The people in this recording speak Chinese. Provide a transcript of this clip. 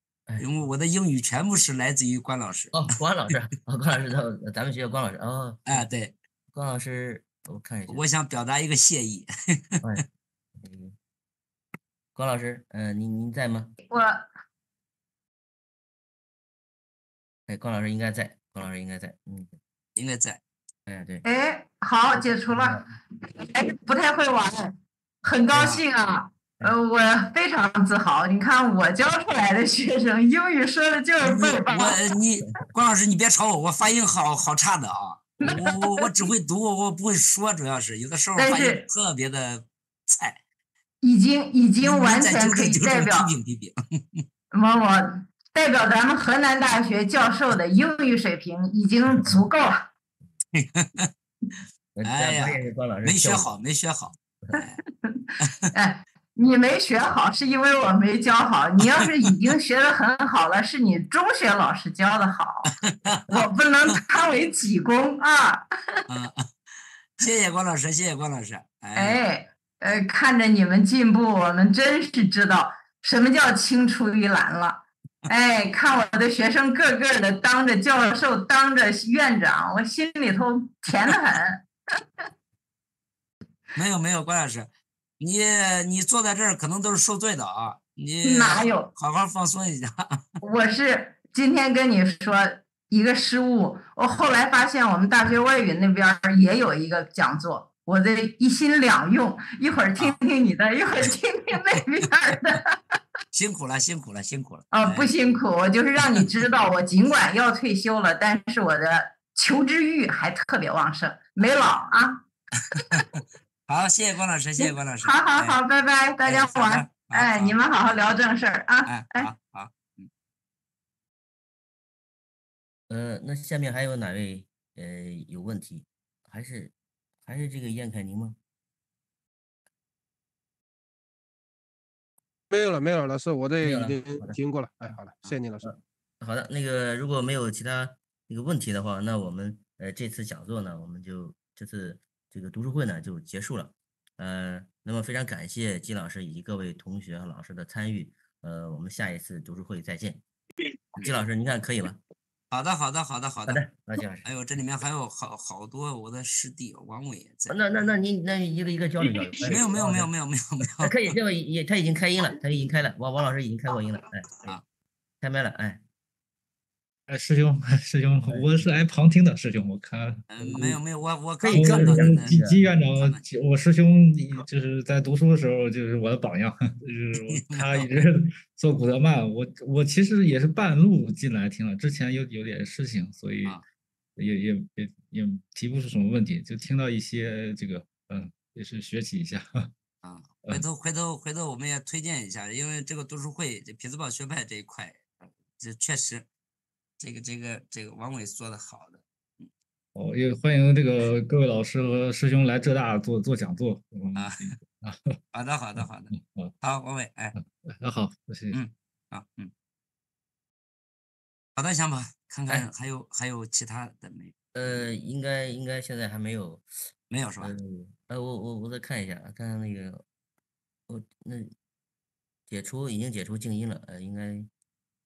因为我的英语全部是来自于关老师。哦，关老师，哦，关老师，他咱们学校关老师。哦，哎，对。关老师，我看一下。我想表达一个谢意。关老师，嗯，您您在吗？我。哎，关老师应该在。关老师应该在，嗯，应该在。哎，对。哎，好，解除了。哎，不太会玩，很高兴啊。呃，我非常自豪。你看，我教出来的学生英语说的就是倍儿棒。我你 关老师，你别吵我，我发音好好差的啊。我我我只会读，我不会说，主要是有的时候发音特别的菜。已经已经完全可以代表。批评批评。我我代表咱们河南大学教授的英语水平已经足够了。哎呀，没学好，没学好。哎。你没学好是因为我没教好，你要是已经学的很好了，是你中学老师教的好，我不能 贪为己功啊。谢谢关老师，谢谢关老师。哎，呃，看着你们进步，我们真是知道什么叫青出于蓝了。哎，看我的学生个个的当着教授，当着院长，我心里头甜得很。没有没有，关老师。你你坐在这儿可能都是受罪的啊！你哪有？好好放松一下。我是今天跟你说一个失误，我后来发现我们大学外语那边也有一个讲座，我这一心两用，一会儿听听你的，一会儿听听那边的。辛苦了，辛苦了，辛苦了。哦，不辛苦，我就是让你知道，我尽管要退休了，但是我的求知欲还特别旺盛，没老啊。好，谢谢关老师，谢谢关老师。好好好，拜拜，大家晚。哎，你们好好聊正事儿啊。哎，好好。嗯。呃，那下面还有哪位呃有问题？还是还是这个燕凯宁吗？没有了，没有了，老师，我这已经听过了。哎，好了，谢谢你，老师。好的，那个如果没有其他那个问题的话，那我们呃这次讲座呢，我们就这次。这个读书会呢就结束了，呃，那么非常感谢金老师以及各位同学和老师的参与，呃，我们下一次读书会再见。金老师，您看可以吗？好的，好的，好的，好的。那金老师，哎呦，这里面还有好好多我的师弟王伟也在。那那那您那一个一个交流交流。没有没有没有没有没有没有。可以，这位也他已经开音了，他已经开了，王王老师已经开过音了，哎，啊，开麦了，哎。哎，师兄，师兄，我是来旁听的，师兄，我看，嗯，没有没有，我我可以看到季季院长，我师兄就是在读书的时候就是我的榜样，就是 他一直做古德曼，我我其实也是半路进来听了，之前有有点事情，所以也也也也提不出什么问题，就听到一些这个，嗯，也是学习一下。啊，回头回头回头我们也推荐一下，因为这个读书会，这匹兹堡学派这一块，这确实。这个这个这个王伟做的好的，哦，也欢迎这个各位老师和师兄来浙大做做讲座啊啊，好的好的好的，好王伟，哎，那好，谢谢，嗯，好，嗯，好的，想法，看看还有还有其他的没？呃，应该应该现在还没有，没有是吧？呃，我我我再看一下，看看那个，我那解除已经解除静音了，呃，应该